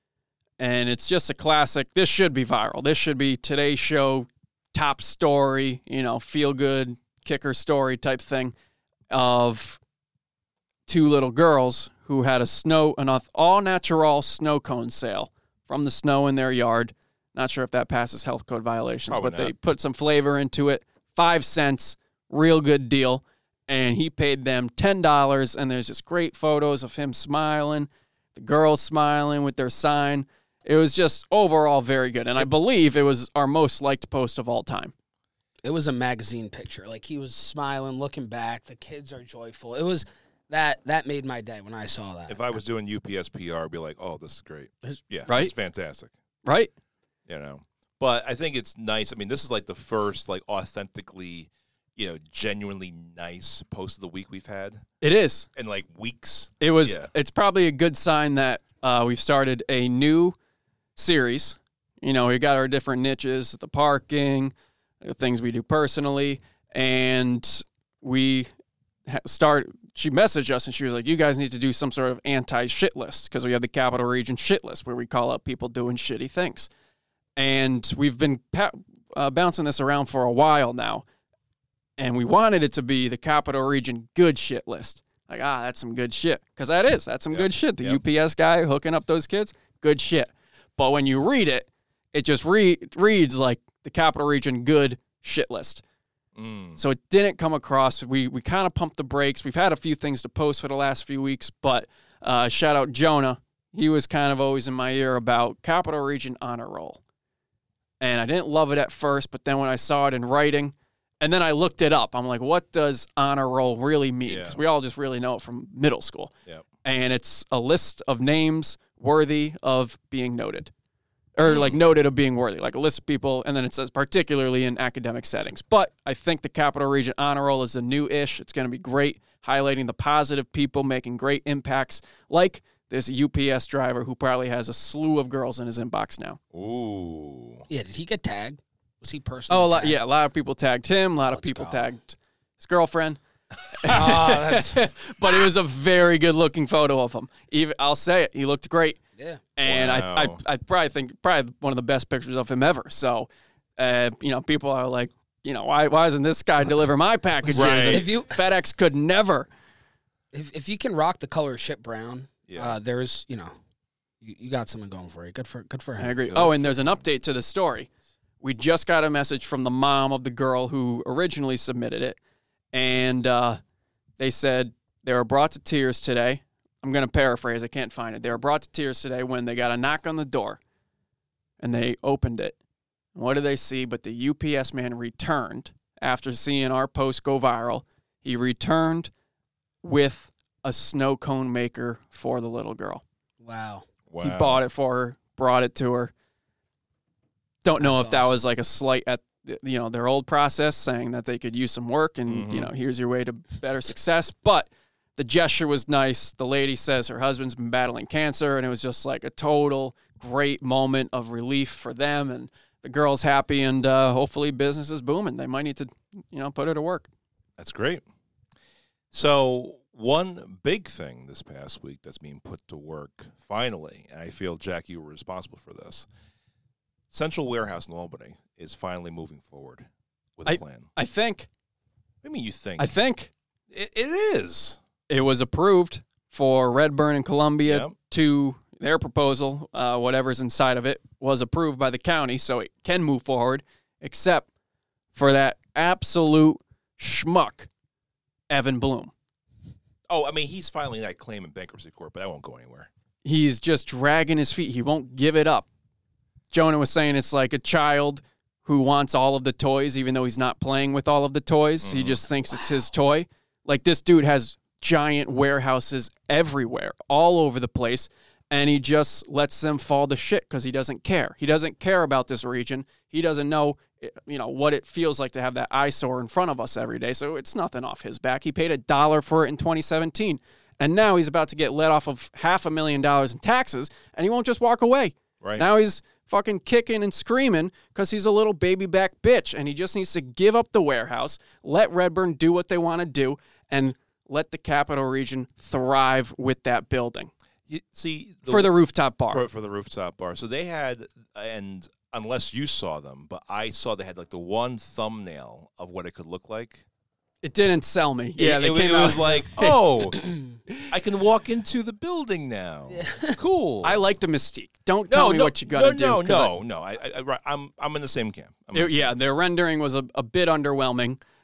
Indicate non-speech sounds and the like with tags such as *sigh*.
and it's just a classic. This should be viral. This should be today's show top story. You know, feel good kicker story type thing of two little girls who had a snow an all natural snow cone sale from the snow in their yard. Not sure if that passes health code violations, Probably but not. they put some flavor into it. Five cents, real good deal. And he paid them ten dollars, and there's just great photos of him smiling, the girls smiling with their sign. It was just overall very good, and I believe it was our most liked post of all time. It was a magazine picture. Like he was smiling, looking back. The kids are joyful. It was that that made my day when I saw that. If I was doing UPS PR, I'd be like, oh, this is great. This- yeah. Right? It's fantastic. Right? you know. But I think it's nice. I mean, this is like the first like authentically, you know, genuinely nice post of the week we've had It is. in like weeks. It was. Yeah. It's probably a good sign that uh, we've started a new series. You know, we got our different niches, the parking, the things we do personally, and we ha- start. She messaged us and she was like, "You guys need to do some sort of anti shit list because we have the Capital Region shit list where we call out people doing shitty things." And we've been pa- uh, bouncing this around for a while now, and we wanted it to be the Capital Region good shit list. Like, ah, that's some good shit. Because that is, that's some Yep. good shit. The Yep. UPS guy hooking up those kids, good shit. But when you read it, it just re- reads like the Capital Region good shit list. Mm. So it didn't come across. We we kind of pumped the brakes. We've had a few things to post for the last few weeks, but uh, shout out Jonah. He was kind of always in my ear about Capital Region Honor Roll. And I didn't love it at first, but then when I saw it in writing, and then I looked it up, I'm like, what does honor roll really mean? Yeah. Because we all just really know it from middle school. Yep. And it's a list of names worthy of being noted. Or Hmm. like noted of being worthy, like a list of people, and then it says particularly in academic settings. But I think the Capital Region Honor Roll is a new ish. It's going to be great, highlighting the positive people making great impacts, like this UPS driver who probably has a slew of girls in his inbox now. Ooh. yeah, did he get tagged? Was he personally? Oh, a lot, tagged? yeah, a lot of people tagged him. A lot of Let's people go. tagged his girlfriend. *laughs* Oh, that's *laughs* but it was a very good looking photo of him. Even I'll say it, he looked great, yeah. and I, Wow. I I probably think probably one of the best pictures of him ever. So, uh, you know, people are like, you know, why why doesn't this guy deliver my packages? Right. And If you FedEx could never. if, if you can rock the color shit brown, Yeah. uh, there's you know, you, you got something going for you. Good for good for I him. agree. Good. Oh, and there's an update to the story. We just got a message from the mom of the girl who originally submitted it, and uh, they said they were brought to tears today. I'm going to paraphrase. I can't find it. They were brought to tears today when they got a knock on the door, and they opened it. And what do they see? But the UPS man returned after seeing our post go viral. He returned with a snow cone maker for the little girl. Wow. Wow. He bought it for her, brought it to her. Don't know That's if that awesome. was like a slight at you know their old process saying that they could use some work and you know here's your way to better success, but the gesture was nice. The lady says her husband's been battling cancer and it was just like a total great moment of relief for them and the girl's happy and uh, hopefully business is booming. They might need to you know put her to work. That's great. So, one big thing this past week that's being put to work finally, and I feel, Jack, you were responsible for this. Central Warehouse in Albany is finally moving forward with a plan. I think I mean, you think I think it, it is. it was approved for Redburn and Columbia Yep. to their proposal, uh, whatever's inside of it, was approved by the county, so it can move forward, except for that absolute schmuck, Evan Bloom. Oh, I mean, he's filing that claim in bankruptcy court, but that won't go anywhere. He's just dragging his feet. He won't give it up. Jonah was saying it's like a child who wants all of the toys, even though he's not playing with all of the toys. He just thinks it's his toy. Like this dude has giant warehouses everywhere, all over the place, and he just lets them fall to shit because he doesn't care. He doesn't care about this region. He doesn't know, eh, you know, what it feels like to have that eyesore in front of us every day. So it's nothing off his back. He paid a dollar for it in 2017, and now he's about to get let off of half a million dollars in taxes, and he won't just walk away. Right. Now he's fucking kicking and screaming because he's a little baby back bitch and he just needs to give up the warehouse, let Redburn do what they want to do, and let the capital region thrive with that building You, see, for the rooftop bar. for, for the rooftop bar. So they had, and unless you saw them, but I saw they had like the one thumbnail of what it could look like. it didn't sell me. Yeah, it, they it- came it out- was like, *laughs* oh, I can walk into the building now. Cool. I like the mystique. Don't tell me what you got to no, do. No, 'cause I- no, no. I, I, I, right, I'm, I'm in the same camp. I'm in It- the same- yeah, their rendering was a, a bit underwhelming.